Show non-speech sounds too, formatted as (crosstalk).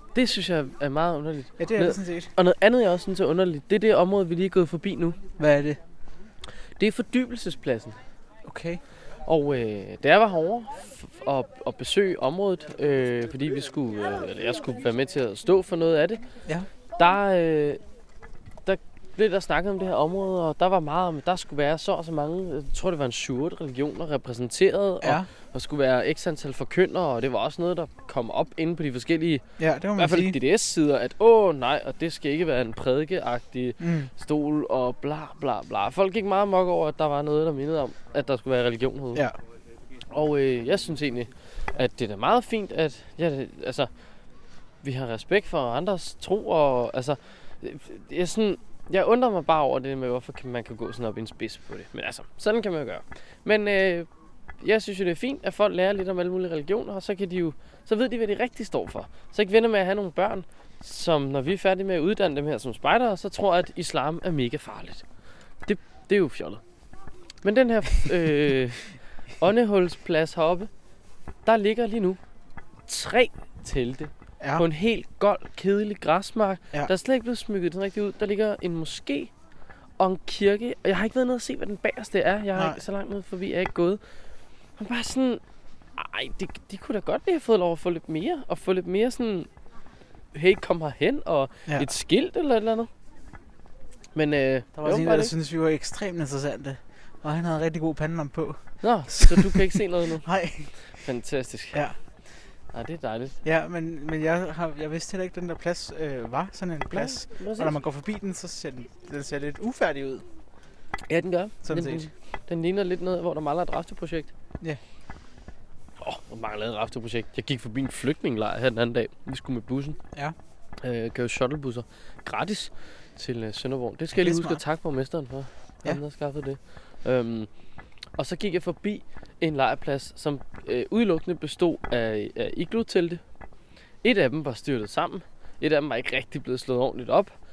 Det synes jeg er meget underligt. Ja, det er det sådan set. Og noget andet, jeg også synes er underligt, det er det område, vi lige er gået forbi nu. Hvad er det? Det er fordybelsespladsen. Okay. Og øh, da jeg var herovre f- og, og besøge området, øh, fordi vi skulle, øh, eller jeg skulle være med til at stå for noget af det, Ja. der, øh, der blev der snakket om det her område, og der var meget om, at der skulle være så og så mange, jeg tror det var en 7 religioner repræsenteret, Ja. og, og skulle være x antal forkyndere, og det var også noget, der kom op inde på de forskellige, Ja, det i må man hvert fald sige. DDS-sider, at åh nej, og det skal ikke være en prædikeagtig Mm. stol og bla bla bla. Folk gik meget mok over, at der var noget, der mindede om, at der skulle være religion herude. Ja. Og øh, jeg synes egentlig, at det er da meget fint, at ja, det, altså, vi har respekt for andres tro. Og, altså, øh, jeg, er sådan, jeg undrer mig bare over det med, hvorfor kan man kan gå sådan op i en spids på det. Men altså, sådan kan man jo gøre. Men øh, jeg synes jo, det er fint, at folk lærer lidt om alle mulige religioner, og så, kan de jo, så ved de, hvad de rigtig står for. Så ikke venter med at have nogle børn, som når vi er færdige med at uddanne dem her som spejdere, så tror, at islam er mega farligt. Det, det er jo fjollet. Men den her øh, åndehulsplads heroppe, der ligger lige nu tre telte ja. på en helt gold, kedelig græsmark. Ja. Der er slet ikke blevet smykket den rigtig ud. Der ligger en moské og en kirke. Og jeg har ikke været nede og se, hvad den bagerste er. Jeg har Nej. ikke så langt ned forbi, jeg er ikke gået. Men bare sådan, ej, det, de kunne da godt lige have fået lov at få lidt mere. Og få lidt mere sådan, hey, kom herhen, og Ja. ja. et skilt eller et eller andet. Men øh, der Der var også en, der synes vi var ekstremt interessante. Og han havde en rigtig god pandelamp på. Nå, så du kan ikke se (laughs) noget nu? Nej. Fantastisk. Ja. Ej, det er dejligt. Ja, men, men jeg, har, jeg vidste heller ikke, at den der plads øh, var sådan en plads. præcis. og når man går forbi den, så ser den, den ser lidt ufærdig ud. Ja, den gør. Sådan den, set. Den ligner lidt noget, hvor der mangler et rafteprojekt. Ja. Åh, oh, hvor mangler et rafteprojekt. Jeg gik forbi en flygtningelejr her den anden dag. Vi skulle med bussen. Ja. Øh, gav shuttlebusser gratis til øh, Sønderborg. Det skal Det er jeg lige smart. huske at takke borgmesteren for. Ja. Ja. Han har skaffet det. Øhm, og så gik jeg forbi en lejrplads, som øh, udelukkende bestod af, af iglo-telte. Et af dem var styrtet sammen. Et af dem var ikke rigtig blevet slået ordentligt op.